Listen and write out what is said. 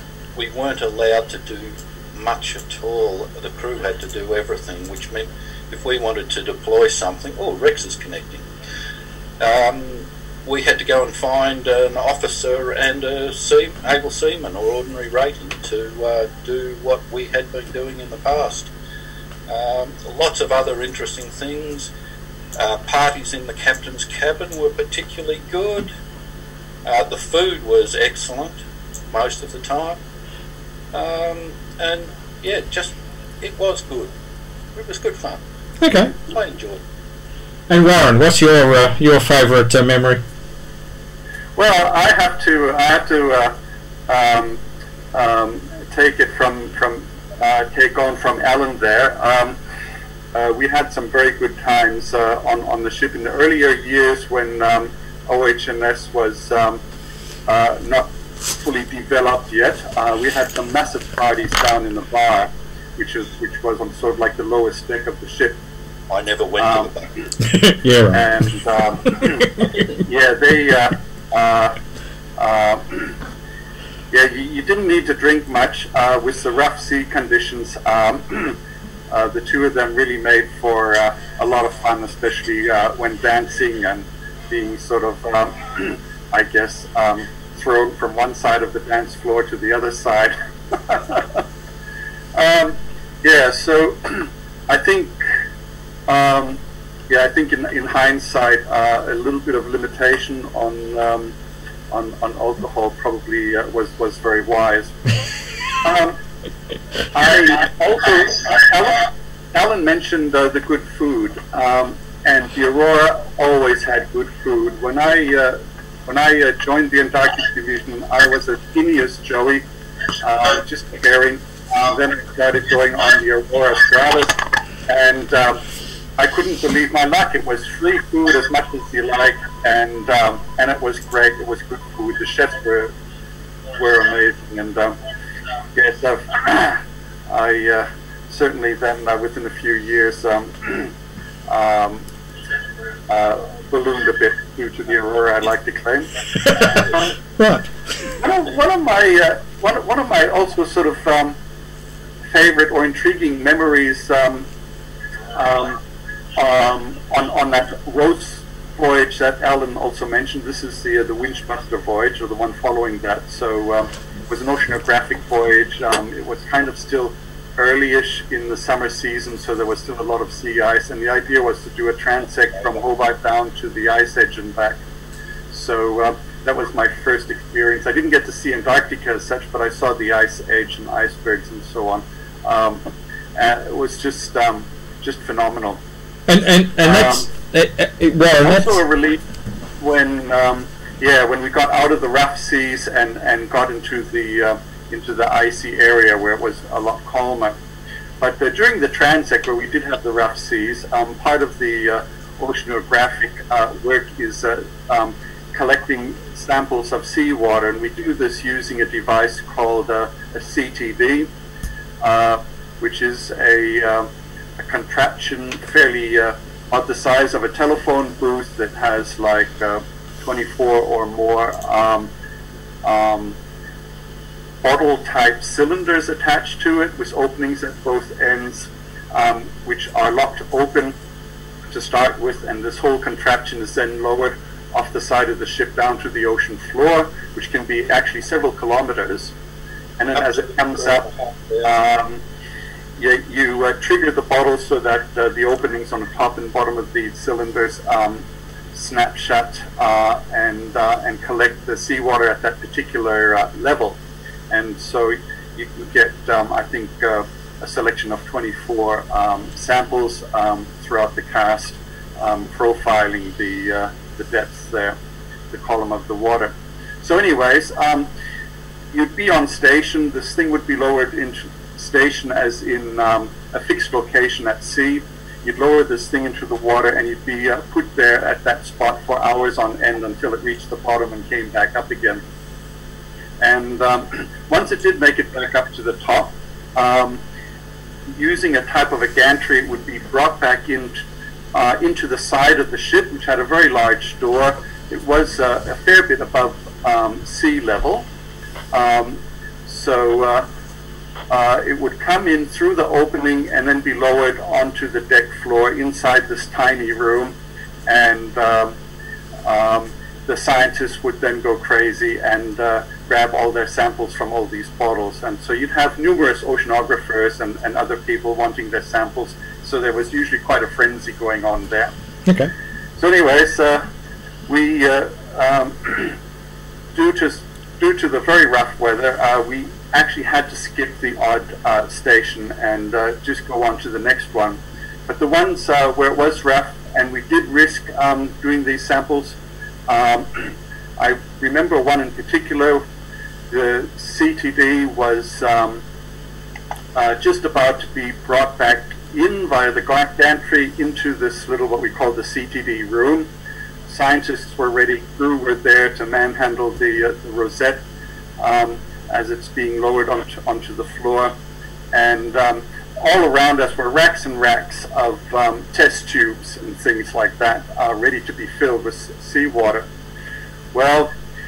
we weren't allowed to do much at all. The crew had to do everything, which meant if we wanted to deploy something, oh, Rex is connecting. Um, we had to go and find an officer and a sea, able seaman or ordinary rating to uh, do what we had been doing in the past. Um, lots of other interesting things. Uh, parties in the captain's cabin were particularly good. Uh, the food was excellent most of the time. Um, and yeah, just it was good. It was good fun. Okay. I enjoyed it. And Warren, what's your uh, your favourite uh, memory? Well, I have to I have to uh, um, um, take it from from uh, take on from Alan there. Um, uh, we had some very good times uh, on on the ship in the earlier years when um, OHS was um, uh, not fully developed yet. Uh, we had some massive parties down in the bar, which is which was on sort of like the lowest deck of the ship. I never went Um, to the bar. yeah, right. and um, yeah, they uh, uh, yeah, you, you didn't need to drink much uh, with the rough sea conditions. Um, uh, the two of them really made for a lot of fun, especially when dancing and being sort of, um, I guess, um, thrown from one side of the dance floor to the other side. um, yeah, so I think um, yeah, I think in, in hindsight, uh, a little bit of limitation on um, on, on alcohol probably uh, was was very wise. Um, I also Alan, Alan mentioned uh, the good food, um, and the Aurora always had good food. When I uh, when I uh, joined the Antarctic Division, I was a skinny as Joey, uh, just caring. Uh, then I started going on the Aurora Australis, and um, I couldn't believe my luck. It was free food as much as you like, and um, and it was great. It was good food. The chefs were were amazing, and um, yes, I've, I uh, certainly then uh, within a few years um, um, uh, ballooned a bit due to the Aurora. I'd like to claim. Um, Right. one of, one of my uh, one, one of my also sort of um, favorite or intriguing memories um, um, on on that Rose voyage that Alan also mentioned. This is the uh, the Winchbuster voyage or the one following that. So um, it was an oceanographic voyage. Um, it was kind of still early-ish in the summer season, so there was still a lot of sea ice. And the idea was to do a transect from Hobart down to the ice edge and back. So uh, that was my first experience. I didn't get to see Antarctica as such, but I saw the ice edge and icebergs and so on. Um, and it was just um, just phenomenal. And and and that's it, it, Warren. That's Also a relief when um, yeah when we got out of the rough seas and, and got into the uh, into the icy area where it was a lot calmer. But uh, during the transect where we did have the rough seas, um, part of the uh, oceanographic uh, work is uh, um, collecting samples of seawater, and we do this using a device called uh, a CTD, uh, which is a, um, a contraption fairly uh, about the size of a telephone booth that has like uh, 24 or more um, um, bottle type cylinders attached to it with openings at both ends, um, which are locked open to start with, and this whole contraption is then lowered off the side of the ship down to the ocean floor, which can be actually several kilometers. And then as it comes up, um, you, you uh, trigger the bottle so that uh, the openings on the top and bottom of the cylinders um, snap shut uh, and uh, and collect the seawater at that particular uh, level. And so you can get, um, I think, uh, a selection of 24 um, samples um, throughout the cast, um, profiling the the depth there, the column of the water. So, anyways, um, you'd be on station. This thing would be lowered into station as in um, a fixed location at sea. You'd lower this thing into the water and you'd be uh, put there at that spot for hours on end until it reached the bottom and came back up again. And um, once it did make it back up to the top, um, using a type of a gantry, it would be brought back in, uh, into the side of the ship, which had a very large door. It was uh, a fair bit above um, sea level. Um, so uh, it would come in through the opening and then be lowered onto the deck floor inside this tiny room. And um, um, the scientists would then go crazy and uh, grab all their samples from all these bottles. And so you'd have numerous oceanographers and, and other people wanting their samples. So there was usually quite a frenzy going on there. Okay. So, anyways, uh, we uh, um, due to due to the very rough weather, uh, we actually had to skip the odd uh, station and uh, just go on to the next one. But the ones uh, where it was rough and we did risk um, doing these samples, um, I remember one in particular. The CTD was um, uh, just about to be brought back in via the gantry into this little what we call the CTD room. Scientists were ready, crew were there to manhandle the, uh, the rosette um, as it's being lowered onto, onto the floor. And um, all around us were racks and racks of um, test tubes and things like that, uh, ready to be filled with seawater. Well,